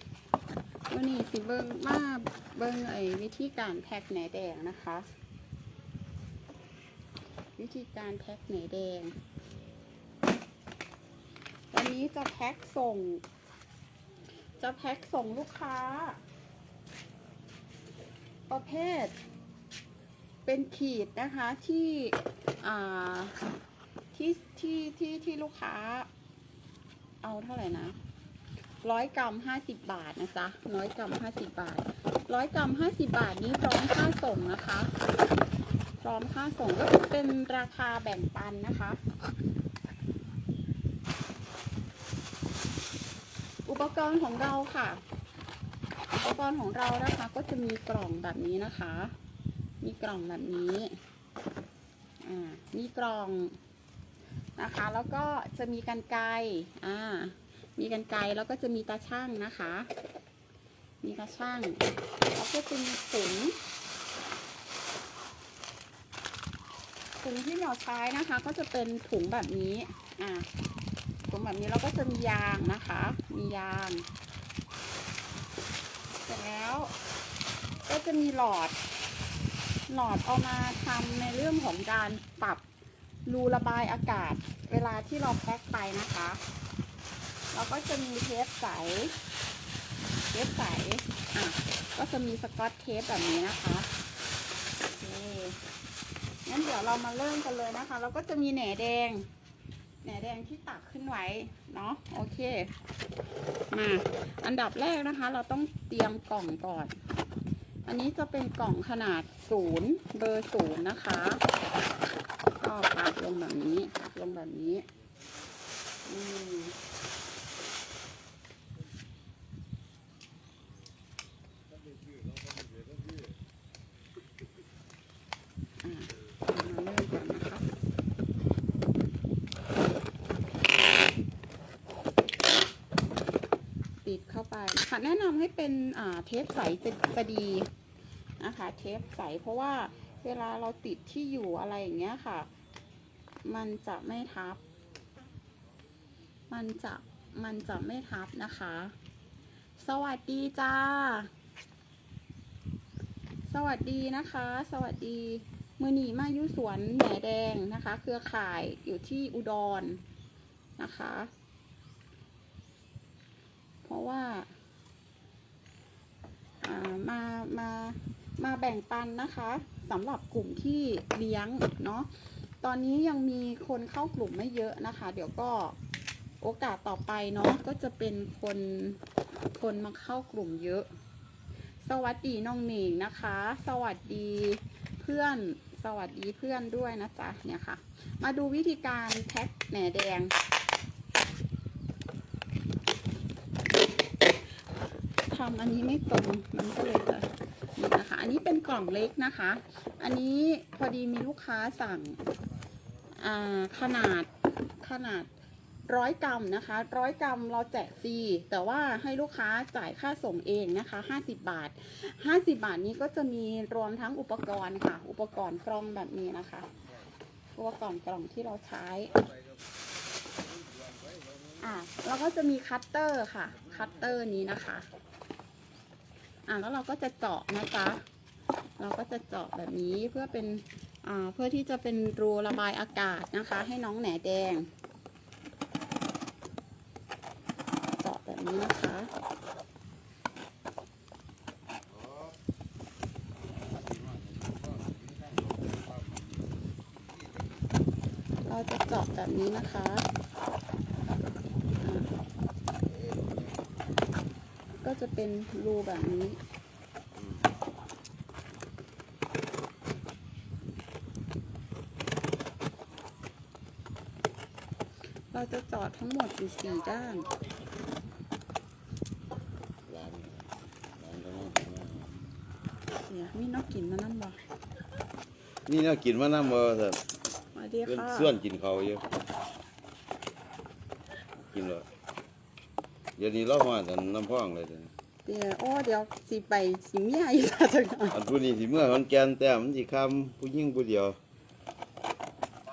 วันนี้สิเบิงมาเบิงไอ้วิธีการแพ็คแหนแดงนะคะ วิธีการแพ็คแหนแดงวันนี้จะแพ็คส่ง จะแพ็คส่งลูกค้า ประเภท เป็นขีดนะคะที่อ่าที่ที่ที่ที่ลูกค้า เอาเท่าไหร่นะ ร้อยกรัมห้าสิบบาทนะจ๊ะร้อยกรัมห้าสิบบาทร้อยกรัมห้าสิบบาทนี้พร้อมค่าส่งนะคะ พร้อมค่าส่งก็จะเป็นราคาแบ่งปันนะคะ อุปกรณ์ของเราค่ะ อุปกรณ์ของเรานะคะก็จะมีกล่องแบบนี้นะคะ มีกล่องแบบนี้ อ่า มีกล่องนะคะ แล้วก็จะมีกันไกรอ่า มีกันไกรแล้วก็จะมีตาช่างนะคะ มีตาช่างแล้วก็จะมีถุงถุงที่เราใช้นะคะ ก็จะเป็นถุงแบบนี้อ่าถุงแบบนี้แล้วก็จะมียางนะคะ มียาง เสร็จแล้ว ก็จะมีหลอด หลอดเอามาทำในเรื่องของการปรับรูระบายอากาศ เวลาที่เราแพ็คไปนะคะ แล้วก็จะมีเทปใส เทปใส อะ ก็จะมีสกอตเทปแบบนี้นะคะโอเคงั้นเดี๋ยวเรามาเริ่มกันเลยนะคะแล้วก็จะมีแหนแดง แหนแดงที่ตักขึ้นไว้ เนาะ โอเค มา อันดับแรกนะคะ เราต้องเตรียมกล่องก่อน อันนี้จะเป็นกล่องขนาดศูนย์เบอร์ศูนย์นะคะ ก็ปักลงแบบนี้ปักลงแบบนี้ อืมอะมาเริ่มกันนะคะติดเข้าไป ค่ะ แนะนำให้เป็นเทปใสจะดีนะคะ เทปใสเพราะว่าเวลาเราติดที่อยู่อะไรอย่างเงี้ยค่ะ มันจะไม่ทับ มันจะมันจะไม่ทับนะคะ สวัสดีจ้า สวัสดีนะคะ สวัสดีมือหนีมายุสวนแหนแดงนะคะ เครือข่ายอยู่ที่อุดรนะคะ เพราะว่า มามามาแบ่งปันนะคะสำหรับกลุ่มที่เลี้ยงเนาะตอนนี้ยังมีคนเข้ากลุ่มไม่เยอะนะคะ เดี๋ยวก็โอกาสต่อไปเนาะก็จะเป็นคนคนมาเข้ากลุ่มเยอะ สวัสดีน้องหนิงนะคะ สวัสดีเพื่อนสวัสดีเพื่อนด้วยนะจ๊ะเนี่ยค่ะ มาดูวิธีการแพ็คแหนแดง ทำอันนี้ไม่ตรงมันก็เลยจะนี่นะคะ อันนี้เป็นกล่องเล็กนะคะ อันนี้พอดีมีลูกค้าสั่งขนาดขนาดร้อยกรัมนะคะร้อยกรัมเราแจกฟรีแต่ว่าให้ลูกค้าจ่ายค่าส่งเองนะคะห้าสิบบาทห้าสิบาทนี้ก็จะมีรวมทั้งอุปกรณ์ค่ะ อุปกรณ์กล้องแบบนี้นะคะอุปกรณ์กล่องที่เราใช้อ่าแล้วก็จะมีคัตเตอร์ค่ะ คัตเตอร์นี้นะคะ อ่าแล้วเราก็จะเจาะนะจ๊ะเราก็จะเจาะแบบนี้เพื่อเป็นอ่าเพื่อที่จะเป็นรูระบายอากาศนะคะ ให้น้องแหนแดง เจาะแบบนี้นะคะเราจะเจาะแบบนี้นะคะอ่าก็ จะเป็นรูแบบนี้เราจะเจาะทั้งหมดอยู่สี่ด้านเดี๋ยวมีนกกินมานั่นบ่นี่น่ากินมาน้ำบ่แต่มาดีเป็นค่ะ ส่วนกินเขาวอยู่กินเลย เดี๋ยวนี้เรามาแต่น้ำพ่องเลยเดี๋ยวนี้เดี๋ยวโอ้เดี๋ยวสิไปสิเมียอีกแล้วจังหน่อยอันผู้นี้สิเมื่อมันแกนแต่มันสิคำผู้ยิ่งผู้เดียวฮะ